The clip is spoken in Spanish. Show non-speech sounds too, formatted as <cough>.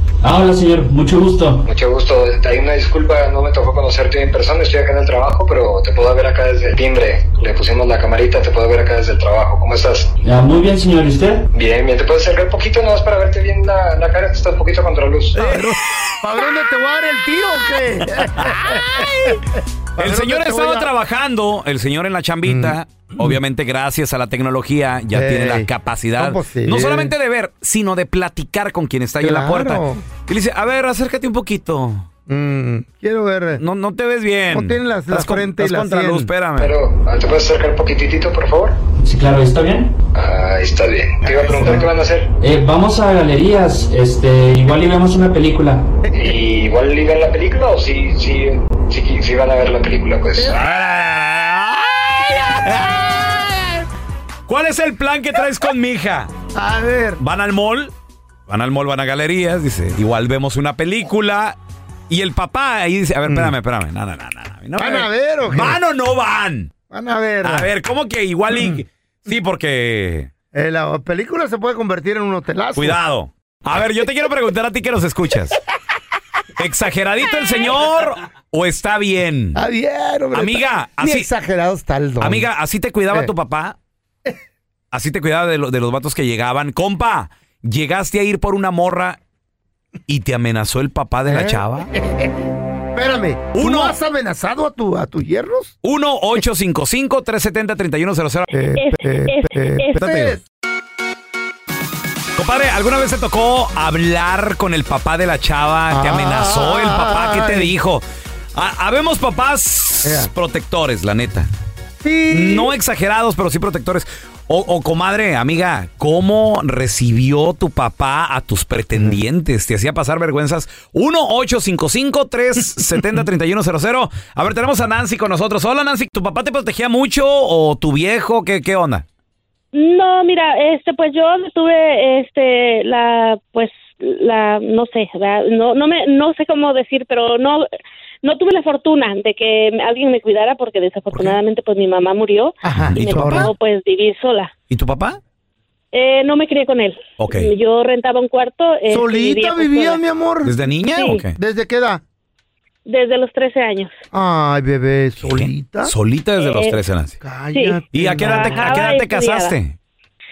Ah, hola señor, mucho gusto. Mucho gusto, hay una disculpa, no me tocó conocerte en persona, estoy acá en el trabajo, pero te puedo ver acá desde el timbre. Le pusimos la camarita, te puedo ver acá desde el trabajo. ¿Cómo estás? Ah, muy bien señor, ¿y usted? Bien, bien, te puedes acercar poquito nomás para verte bien la, la cara, que estás poquito contra luz. <laughs> ¿Para dónde te voy a dar el tiro o qué? El ver, señor ¿dónde te voy estaba a- Mm. trabajando, el señor en la chambita. Obviamente, gracias a la tecnología, ya Ey. tiene la capacidad, No, pues sí. no solamente de ver, sino de platicar con quien está ahí en la puerta. Claro. Y le dice, a ver, acércate un poquito. Mm, quiero ver. No, no te ves bien. No Pues tiene las- la Estás con- frente y estás la contra sien. luz, espérame. Pero, ah, ¿te puedes acercar poquitito, por favor? Sí, claro, ¿está bien? Ah, Ahí está bien. Te iba a preguntar qué van a hacer. Eh, vamos a galerías, este, igual y vemos una película. ¿Y igual le iban la película o si sí, sí, sí, sí van a ver la película? Pues... ¿Cuál es el plan que traes con mi hija? A ver. Van al mall, van al mall, van a galerías, dice, igual vemos una película. Y el papá ahí dice, a ver, espérame, espérame. No, no, no, no, no, Mm. ¿Van eh, a ver o qué? ¿Van o no van? Van a ver. A ver, ¿cómo que igual Mm. y... Sí, porque... Eh, la película se puede convertir en un hotelazo. Cuidado. A ver, yo te quiero preguntar a ti que nos escuchas. ¿Exageradito el señor o está bien? Está bien, hombre. Amiga, Ni así- exagerado está el don. Amiga, ¿así te cuidaba Eh. tu papá? ¿Así te cuidaba de, lo- de los vatos que llegaban? Compa, llegaste a ir por una morra y te amenazó el papá de la ¿Eh? chava. Espérame. ¿Tú Uno. no has amenazado a, tu, a tus hierros? 1-855-370-3100. Eh, eh, eh, espérate. Compadre, ¿alguna vez te tocó hablar con el papá de la chava? ¿Te amenazó el papá? ¿Qué te Ah. Ay. dijo? Ha- Habemos papás Ea. protectores, la neta. Sí. No exagerados, pero sí protectores. O, o, comadre, amiga, ¿cómo recibió tu papá a tus pretendientes? ¿Te hacía pasar vergüenzas? 1-855-370-3100. A ver, tenemos a Nancy con nosotros. Hola, Nancy. ¿Tu papá te protegía mucho o tu viejo? ¿Qué, qué onda? No, mira, este, pues yo tuve, este, la, pues, la, no sé, ¿verdad? no, no me, no sé cómo decir, pero no, no tuve la fortuna de que alguien me cuidara porque desafortunadamente, pues, mi mamá murió Ajá. y, ¿Y me tu papá? tocó, pues, vivir sola. ¿Y tu Eh, papá? Eh, no me crié con él. Ok. Yo rentaba un cuarto. eh, y ¿Solita con vivía, sola. mi amor? ¿Desde niña Sí. o qué? ¿Desde qué edad? Desde los 13 años. Ay, bebé, solita. Solita desde los Eh, 13, Nancy. Cállate, ¿Y a qué edad te, a qué edad te Trabajaba y estudiaba. casaste?